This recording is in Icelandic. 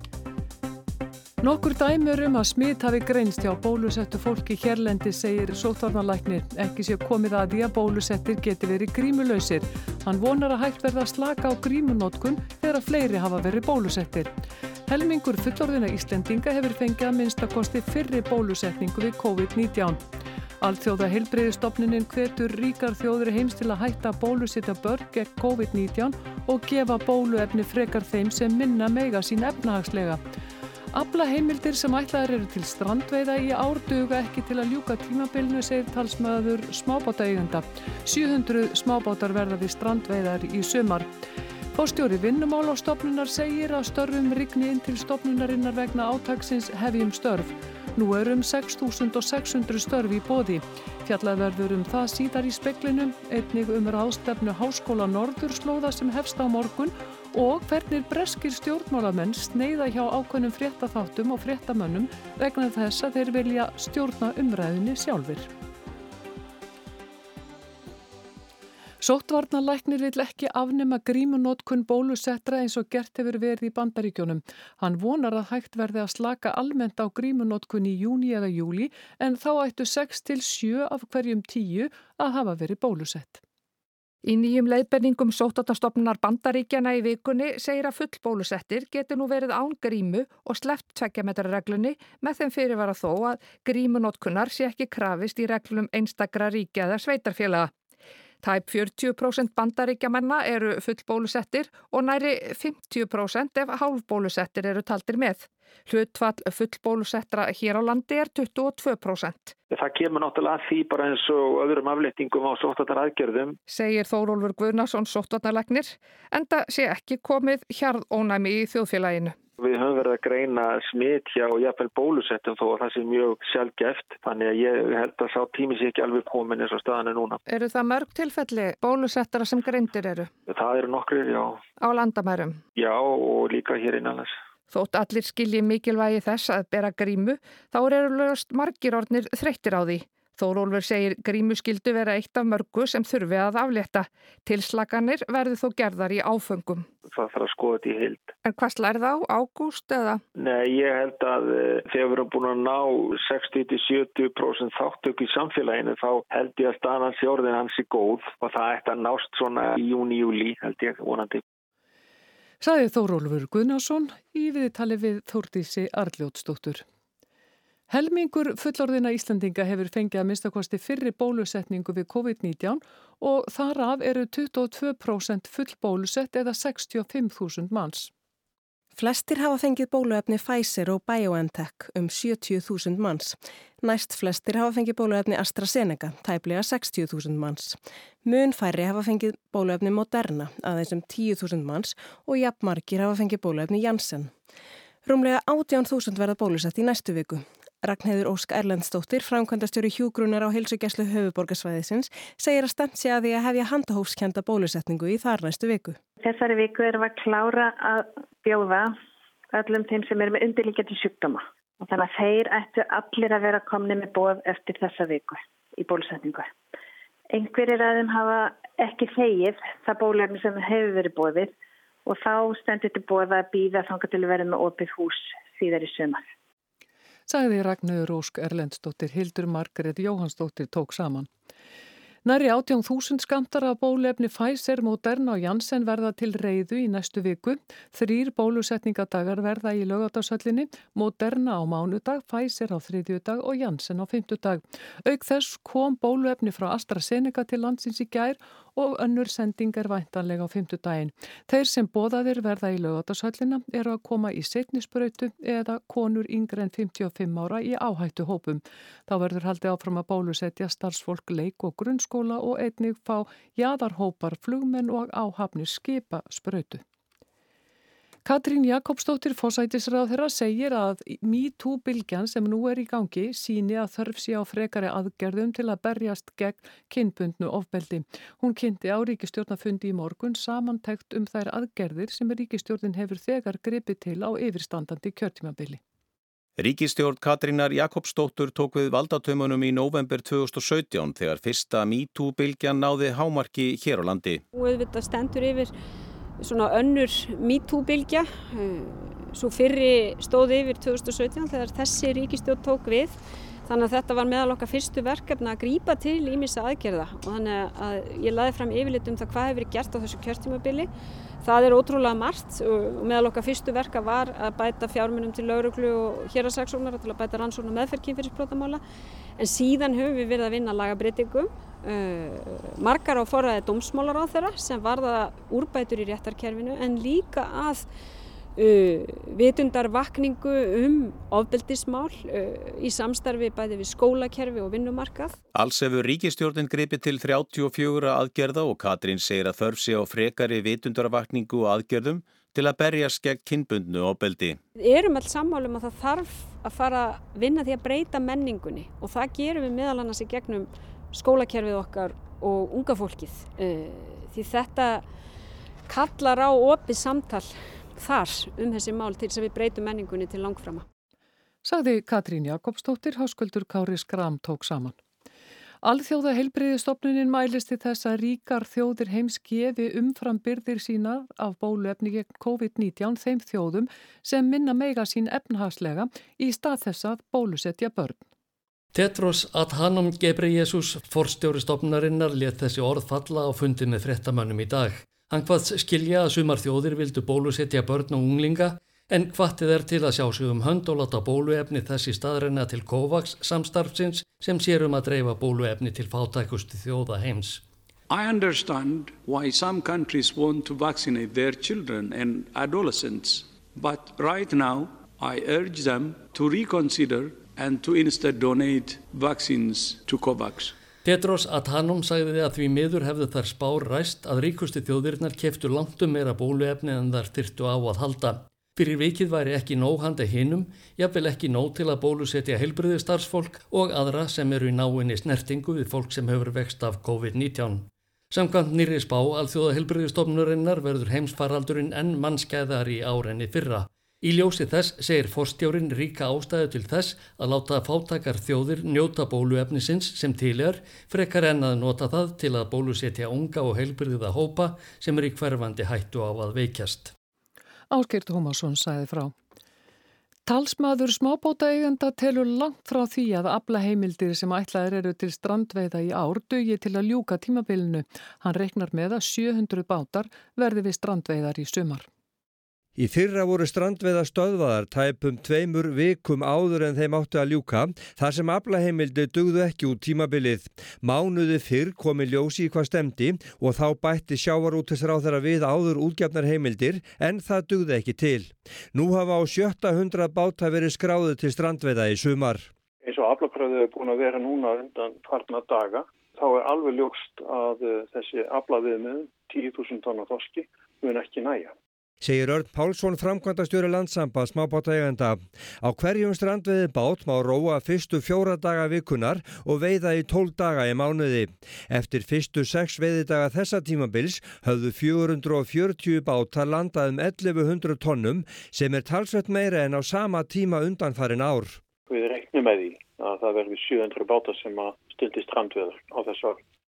Nokkur dæmur um að smitt hafi greinst hjá bólusettu fólki hérlendi segir sótvarnalæknir. Ekki sé komið að því að bólusettir geti verið grímulöysir. Hann vonar að hægt verða að slaka á grímunótkun þegar að fleiri hafa verið bólusettir. Helmingur fullorðina Íslendinga hefur fengið að minnstakosti fyrri bólusetningu við COVID-19. Alþjóða heilbreyðistofnunin hvetur ríkar þjóður heims til að hætta bólusitta börn gegn COVID-19 og gefa bóluefni frekar þeim sem minna meiga sín efnahagslega. Abla heimildir sem ætlaðar eru til strandveiða í árduga ekki til að ljúka tímabilnu, segir talsmaður smábáta eigenda. 700 smábátar verða við strandveiðar í sömar. Fórstjóri vinnumálastofnunar segir að störfum rigni inn til stofnunarinnar vegna átagsins hefjum störf. Nú er um 6.600 störf í bóði. Fjallað verður um það síðar í speklinum, einnig um ráðstefnu Háskóla Norðurslóða sem hefst á morgun og hvernig breskir stjórnmálamenn sneiða hjá ákveðnum fréttaþáttum og fréttamönnum vegna þess að þeir vilja stjórna umræðinni sjálfur. Sóttvarnalæknir vil ekki afnema grímunótkun bólusettra eins og gert hefur verið í bandaríkjónum. Hann vonar að hægt verði að slaka almennt á grímunótkun í júni eða júli en þá ættu 6 til 7 af hverjum 10 að hafa verið bólusett. Í nýjum leiðbenningum sótatastofnunar bandaríkjana í vikunni segir að fullbólusettir getur nú verið án grímu og sleppt tveggjametrarreglunni með þeim fyrirvara þó að grímunótkunnar sé ekki krafist í reglum einstakra ríkja eða sveitarfélaga. Tæp 40% bandaríkjamanna eru fullbólusettir og næri 50% ef hálfbólusettir eru taldir með. Hlutfall fullbólusettra hér á landi er 22%. Það kemur náttúrulega að því bara eins og öðrum aflettingum á sóttarnar aðgerðum. Segir Þórólfur Guðnarsson sóttarnarlegnir en það sé ekki komið hjarðónæmi í þjóðfélaginu. Við höfum verið að greina smitt hjá jafnvel bólusettum þó að það sé mjög sjálfgeft. Þannig að ég held að sá tími sé ekki alveg komin eins og staðan er núna. Eru það mörg tilfelli bólusettara sem greindir eru? Það eru nokkur, já. Á landamærum? Já og líka hér innanlands. Þótt allir skilji mikilvægi þess að bera grímu þá eru lögst margir ornir þreyttir á því. Þórólfur segir grímu skildu vera eitt af mörgu sem þurfi að aflétta. Tilslaganir verður þó gerðar í áfengum. Það þarf að skoða þetta í heild. En hvað slærð á? Ágúst eða? Nei, ég held að uh, þegar við erum búin að ná 60-70% þáttöku í samfélaginu þá held ég að staðan sjórðin hans er góð og það ætti að nást svona í júni-júli held ég vonandi. Saði Þórólfur Guðnásson í viðtali við Þórdísi Arljótsdóttur. Helmingur fullorðina Íslandinga hefur fengið að minnstakosti fyrri bólusetningu við COVID-19 og þar af eru 22% full bólusett eða 65.000 manns. Flestir hafa fengið bóluefni Pfizer og BioNTech um 70.000 manns. Næst flestir hafa fengið bóluefni AstraZeneca, tæplega 60.000 manns. Mun færri hafa fengið bóluefni Moderna, aðeins um 10.000 manns og jafnmarkir hafa fengið bóluefni Janssen. Rúmlega 18.000 verða bólusett í næstu viku. Ragnheður Ósk Erlendstóttir, framkvæmdastjóri hjúgrunar á heilsugjæslu höfuborgarsvæðisins, segir að stemt sig að því að hefja handahófskenda bólusetningu í þar næstu viku. Þessari viku erum við að klára að bjóða öllum þeim sem er með undirlíkjandi sjúkdóma. Og þannig að þeir ættu allir að vera komni með bóð eftir þessa viku í bólusetningu. Einhverjir að þeim hafa ekki þegið það bólefni sem hefur verið bóðið og þá stendur þetta bóða að býða þangar til að vera með opið hús síðar í sömar sagði Ragnöður Ósk Erlendstóttir Hildur Margret Jóhansdóttir tók saman. Næri 18.000 skamtar af bólefni Pfizer, Moderna og Janssen verða til reyðu í næstu viku. Þrýr bólusetningadagar verða í lögadagsöllinni, Moderna á mánudag, Pfizer á þriðjudag og Janssen á fymtudag. Auk þess kom bóluefni frá AstraZeneca til landsins í gær og önnur sending er væntanlega á fymtudaginn. Þeir sem bóðaðir verða í lögadagsöllina eru að koma í setnisbröytu eða konur yngre en 55 ára í áhættu hópum. Þá verður haldið áfram að bólusetja starfsfólk leik og grunnskóla og einnig fá jæðarhópar flugmenn og áhafnir skipa spröytu. Katrín Jakobsdóttir fósætisráð þeirra segir að MeToo-bylgjan sem nú er í gangi síni að þörf sé á frekari aðgerðum til að berjast gegn kynbundnu ofbeldi. Hún kynnti á ríkistjórnafundi í morgun samantækt um þær aðgerðir sem ríkistjórnin hefur þegar gripið til á yfirstandandi kjörtímabili. Ríkistjórn Katrínar Jakobsdóttur tók við valdatömanum í november 2017 þegar fyrsta MeToo-bylgjan náði hámarki hér á landi. Þetta stendur yfir svona önnur MeToo-bylgja, eh, svo fyrri stóði yfir 2017 þegar þessi ríkistjórn tók við. Þannig að þetta var meðal okkar fyrstu verkefna að grýpa til ímissa aðgerða. Og þannig að ég laði fram yfirlit um það hvað hefur gert á þessu kjörtímabili. Það er ótrúlega margt og meðal okkar fyrstu verka var að bæta fjármunum til lauruglu og hérasaksóknara til að bæta rannsókn og meðferð kynfyrirsbrótamála en síðan höfum við verið að vinna lagabreitingum uh, margar á forræði dómsmálar á þeirra sem varða úrbætur í réttarkerfinu en líka að Uh, vitundarvakningu um ofbeldismál uh, í samstarfi bæði við skólakerfi og vinnumarkað. Alls hefur ríkistjórnin gripið til 34 aðgerða og Katrín segir að þörf sé á frekari vitundarvakningu og aðgerðum til að berja skegg kynbundnu ofbeldi. Við erum alls sammálum að það þarf að fara að vinna því að breyta menningunni og það gerum við meðal annars í gegnum skólakerfið okkar og unga fólkið uh, því þetta kallar á opið samtal þar um þessi mál til þess að við breytum menningunni til langframa. Sagði Katrín Jakobsdóttir, hásköldur Kári Skram tók saman. Alþjóða heilbreyðistofnunin mælist til þess að ríkar þjóðir heims gefi umfram byrðir sína af bóluefni gegn COVID-19 þeim þjóðum sem minna meiga sín efnhagslega í stað þess að bólusetja börn. Tetros Adhanom Gebreyesus, forstjóri stofnunarinnar, let þessi orð falla á fundi með frettamannum í dag. Hann hvaðs skilja að sumar þjóðir vildu bólusetja börn og unglinga en hvaðtið er til að sjá sig um hönd og láta bóluefni þessi staðrenna til COVAX samstarfsins sem sérum að dreifa bóluefni til fátækusti þjóða heims. I understand why some countries want to vaccinate their children and adolescents, but right now I urge them to reconsider and to instead donate vaccines to COVAX. Tetros Adhanom sagði að því miður hefðu þar spár ræst að ríkusti þjóðirinnar keftu langtum meira bóluefni en þar þyrtu á að halda. Fyrir vikið væri ekki nóg handa hinnum, jafnvel ekki nóg til að bólusetja heilbriði starfsfólk og aðra sem eru í náinni snertingu við fólk sem hefur vext af COVID-19. Samkvæmt nýri spá alþjóða heilbriðistofnurinnar verður heimsfaraldurinn enn mannskæðar í árenni fyrra. Í ljósi þess segir forstjórin ríka ástæðu til þess að láta fátakar þjóðir njóta bóluefnisins sem til er, frekar en að nota það til að bólusetja unga og heilbyrðiða hópa sem er í hverfandi hættu á að veikjast. Áskert Hómasson sæði frá. Talsmaður smábóta eigenda telur langt frá því að abla heimildir sem ætlaðir eru til strandveiða í ár dögi til að ljúka tímabilinu. Hann reknar með að 700 bátar verði við strandveiðar í sumar. Í fyrra voru strandveða stöðvaðar tæpum tveimur vikum áður en þeim átti að ljúka þar sem aflaheimildi dugðu ekki út tímabilið. Mánuði fyrr komi ljósi í hvað stemdi og þá bætti sjávarútisráð þeirra við áður útgjafnar heimildir en það dugðu ekki til. Nú hafa á 700 báta verið skráðu til strandveða í sumar. Eins og aflakröðu er búin að vera núna undan farna daga þá er alveg ljóst að eh, þessi aflaviðmið 10.000 tonna þoski mun ekki næja segir Örn Pálsson framkvæmdastjóri landsamba smábátaegenda. Á hverjum strandveiði bát má róa fyrstu fjóra daga vikunar og veiða í tól daga í mánuði. Eftir fyrstu sex veiðidaga þessa tímabils höfðu 440 bátar landað um 1100 tonnum sem er talsveit meira en á sama tíma undanfarin ár. Við reiknum með því að það verður 700 bátar sem að stundi strandveður á þessu ár.